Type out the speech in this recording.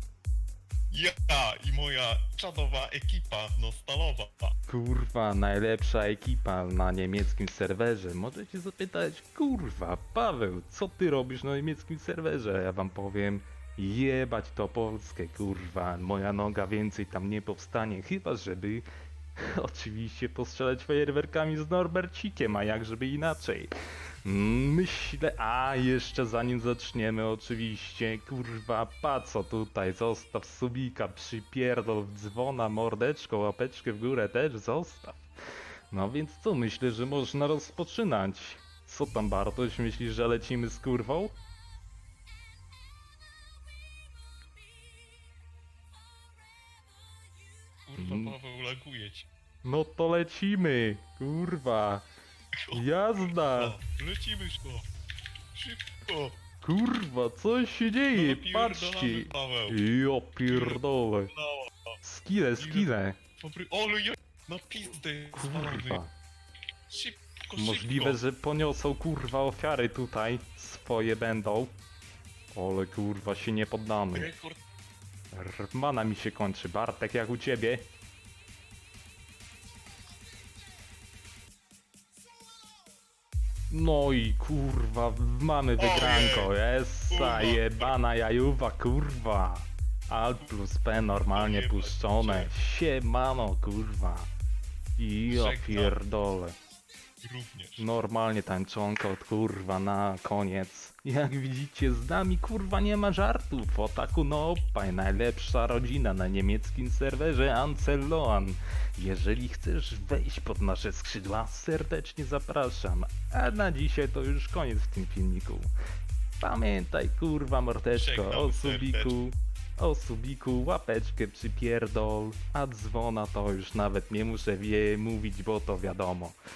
Ja i moja czadowa ekipa, no stalowa. Kurwa, najlepsza ekipa na niemieckim serwerze. Możecie zapytać, kurwa, Paweł, co ty robisz na niemieckim serwerze? Ja wam powiem, jebać to Polskę, kurwa. Moja noga więcej tam nie powstanie, chyba żeby oczywiście postrzelać fajerwerkami z Norbercikiem, a jak żeby inaczej. Myślę, a jeszcze zanim zaczniemy, oczywiście, kurwa, pa co tutaj, zostaw subika, przypierdol w dzwona, mordeczko, łapeczkę w górę też zostaw. No więc co, myślę, że można rozpoczynać. Co tam Bartoś, myślisz, że lecimy z kurwą? Kurwa. Paweł, laguje ci. No to lecimy, kurwa, jazda, lecimy szybko. Szybko. kurwa, co się dzieje, Napierdolamy, patrzcie. Paweł. Jo pierdolę, No, skile, skile. Ole, ja... Na pizdę kurwa. Szybko, Możliwe, szybko. że poniosą kurwa ofiary tutaj. Swoje będą. Ale kurwa się nie poddamy. Rekord... Mana mi się kończy. Bartek, jak u ciebie? No i kurwa, mamy wygranko. Kurwa. jebana jajuwa, kurwa. Alt plus P normalnie puszczone. Siemano, kurwa. I ja Żegnam. pierdolę. Również. Normalnie tańczonko od kurwa na koniec. Jak widzicie, z nami kurwa nie ma żartów. Otaku no opaj, najlepsza rodzina na niemieckim serwerze Anceloan. Jeżeli chcesz wejść pod nasze skrzydła, serdecznie zapraszam. A na dzisiaj to już koniec w tym filmiku. Pamiętaj kurwa mordeczko Żegnam o subiku. O subiku, łapeczkę przypierdol, a dzwona to już nawet nie muszę wie mówić, bo to wiadomo.